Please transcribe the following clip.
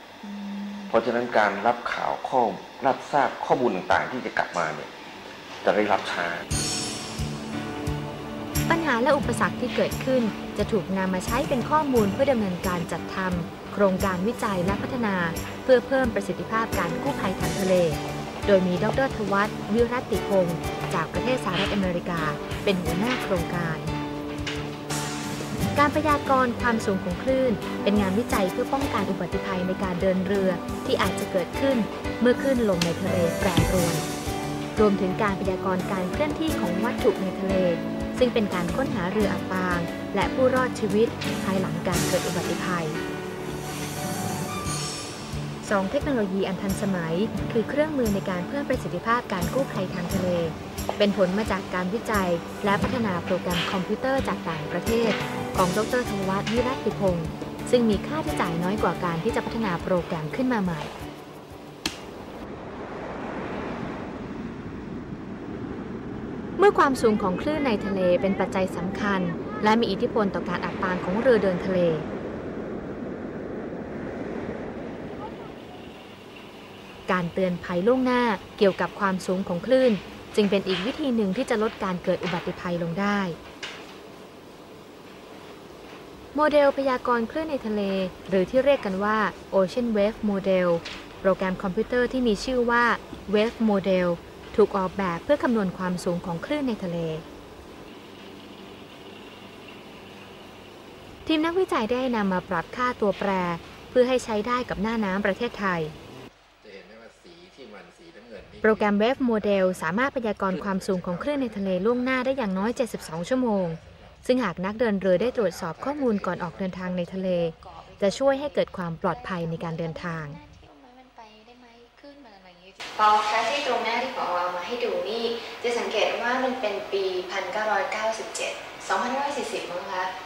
เพราะฉะนั้นการรับข่าวข้อรับทราบข้อมูลต่างๆ ที่จะกลับมาเนี่ยจะได้รับช้าปัญหาและอุปสรรคที่เกิดขึ้นจะถูกนำมาใช้เป็นข้อมูลเพื่อดำเนินการจัดทำ โครงการวิจัยและพัฒนา เพื่อเพิ่มประสิทธิภาพการกู้ภัยทางทะเล โดยมีดรทวัฒน์วิรัตติพงศ์จากประเทศสหรัฐอเมริกา เป็นหัวหน้าโครงการ การพยากรณ์ความสูงของคลื่น เป็นงานวิจัยเพื่อป้องกันอุบัติภัยในการเดินเรือที่อาจจะเกิดขึ้นเมื่อคลื่นลมในทะเลแปรปรวน รวมถึงการพยากรณ์การเคลื่อนที่ของวัตถุในทะเล ซึ่งเป็นการค้นหาเรืออับปาง และผู้รอดชีวิตภายหลังการเกิดอุบัติภัย สองเทคโนโลยีอันทันสมัย คือเครื่องมือในการเพิ่มประสิทธิภาพการกู้ภัยทางทะเล เป็นผลมาจากการวิจัย และพัฒนาโปรแกรมคอมพิวเตอร์จากต่างประเทศ ของดรธวัฒน์วิรัติพงศ์ซึ่งมีค่าใช้จ่ายน้อยกว่าการที่จะพัฒนาโปรแกรมขึ้นมาใหม่ เมื่อความสูงของคลื่นในทะเลเป็นปัจจัยสำคัญ และมีอิทธิพลต่อการอับปางของเรือเดินทะเล การเตือนภัยล่วงหน้าเกี่ยวกับความสูงของคลื่น จึงเป็นอีกวิธีหนึ่งที่จะลดการเกิดอุบัติภัยลงได้ โมเดลพยากรณ์คลื่นในทะเล หรือที่เรียกกันว่า Ocean Wave Model โปรแกรมคอมพิวเตอร์ที่มีชื่อว่า Wave Model ถูกออกแบบเพื่อคำนวณความสูงของคลื่นในทะเล ทีมนักวิจัยได้นำมาปรับค่าตัวแปร เพื่อให้ใช้ได้กับหน้าน้ำประเทศไทย จะเห็นได้ว่าสีที่มันสีน้ำเงินนี่ โปรแกรม Wave Model สามารถพยากรณ์ความสูงของคลื่นในทะเลล่วงหน้าได้อย่างน้อย 72 ชั่วโมง ซึ่งหากนักเดินเรือได้ตรวจสอบข้อมูลก่อนออกเดินทางในทะเล จะช่วยให้เกิดความปลอดภัยในการเดินทางพอคะที่ตรงหน้าที่ของเรามาให้ดูนี่จะสังเกตว่ามันเป็นปี 1997 2540มั้งคะ